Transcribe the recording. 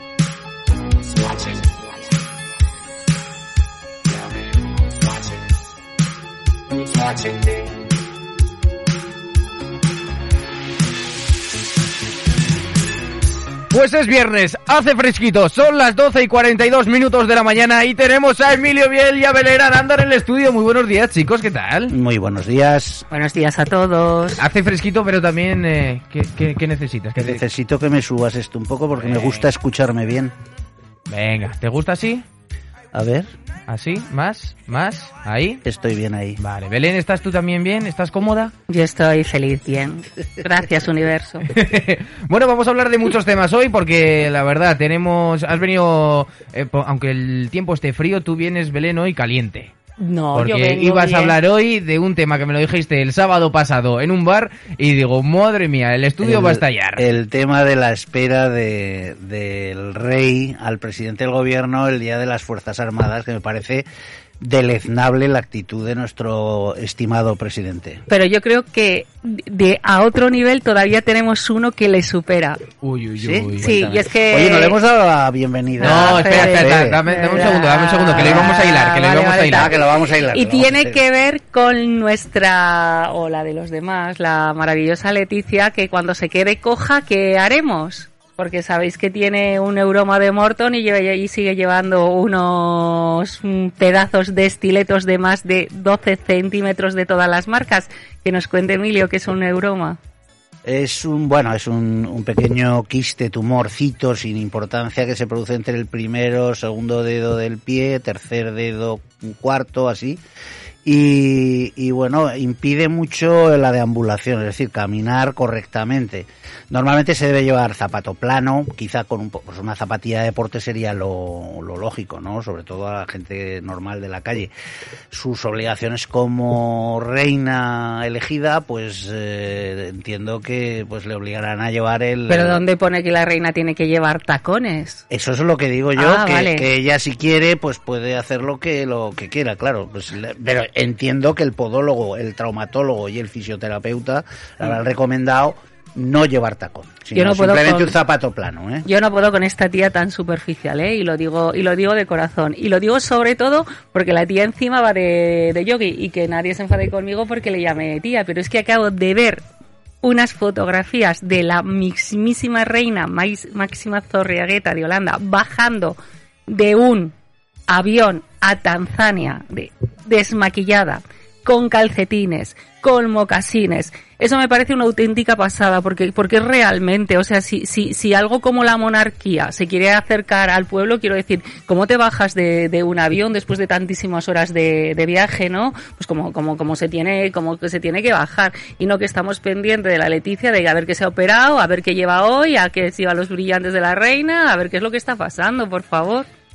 Pues es viernes, hace fresquito, son las 12 y 42 minutos de la mañana y tenemos a Emilio Biel y a Belén Aranda en el estudio. Muy buenos días, chicos, ¿qué tal? Muy buenos días. Buenos días a todos. Hace fresquito, pero también, eh, ¿qué, qué, qué necesitas? ¿Qué te- Necesito que me subas esto un poco porque me gusta escucharme bien. Venga, ¿te gusta así? A ver, ¿Así? ¿Más? ¿Más? ¿Ahí? estoy bien ahí. Vale, Belén, ¿estás tú también bien? ¿Estás cómoda? Yo estoy feliz, bien. Gracias, universo. bueno, vamos a hablar de muchos temas hoy porque la verdad tenemos, has venido, eh, aunque el tiempo esté frío, tú vienes Belén hoy caliente. No, Porque yo vengo ibas bien. a hablar hoy de un tema que me lo dijiste el sábado pasado en un bar y digo, madre mía, el estudio El- va a estallar. El tema de la espera de, del rey al presidente del gobierno el día de las Fuerzas Armadas, que me parece deleznable la actitud de nuestro estimado presidente. Pero yo creo que de a otro nivel todavía tenemos uno que le supera. Uy, uy, ¿Sí? uy. Sí, y es que... Oye, no le hemos dado la bienvenida. No, Ah, espera, espera, dame, dame un segundo, dame un segundo, que le íbamos a hilar, que le Vale, íbamos a hilar. Ah, que lo vamos a hilar. Y lo tiene hilar. que ver con nuestra, o la de los demás, la maravillosa Leticia, que cuando se quede coja, ¿qué haremos? Porque sabéis que tiene un neuroma de Morton y, lleva- y sigue llevando unos mm, pedazos de estiletos de más de 12 centímetros de todas las marcas. Que nos cuente Emilio que es un neuroma. Es un, bueno, es un, un pequeño quiste, tumorcito sin importancia que se produce entre el primero, segundo dedo del pie, tercer dedo, cuarto, así. Y, y bueno, impide mucho la deambulación, es decir, caminar correctamente. Normalmente se debe llevar zapato plano, quizá con un, pues una zapatilla de deporte sería lo, lo lógico, ¿no? Sobre todo a la gente normal de la calle. Sus obligaciones como reina elegida, pues eh, entiendo que pues le obligarán a llevar el... Pero ¿dónde pone que la reina tiene que llevar tacones? Eso es lo que digo yo, Ah, que, vale. que ella si quiere, pues puede hacer lo que lo que quiera, claro. Pues, pero entiendo que el podólogo, el traumatólogo y el fisioterapeuta le habrán recomendado no llevar tacón, sino Yo no puedo simplemente con- un zapato plano, ¿eh? Yo no puedo con esta tía tan superficial, ¿eh? Y lo digo, y lo digo de corazón. Y lo digo sobre todo porque la tía encima va de, de yogi y que nadie se enfade conmigo porque le llame tía. Pero es que acabo de ver unas fotografías de la mismísima reina Máxima Zorriagueta de Holanda bajando de un avión a Tanzania de- desmaquillada con calcetines, con mocasines. Eso me parece una auténtica pasada, porque, porque realmente, o sea, si, si, si algo como la monarquía se quiere acercar al pueblo, quiero decir, ¿cómo te bajas de, un avión después de tantísimas horas de, de viaje, no? Pues como, como, como se tiene, como que se tiene que bajar. Y no que estamos pendientes de la Leticia, de a ver qué se ha operado, a ver qué lleva hoy, a qué lleva los brillantes de la reina, a ver qué es lo que está pasando, por favor.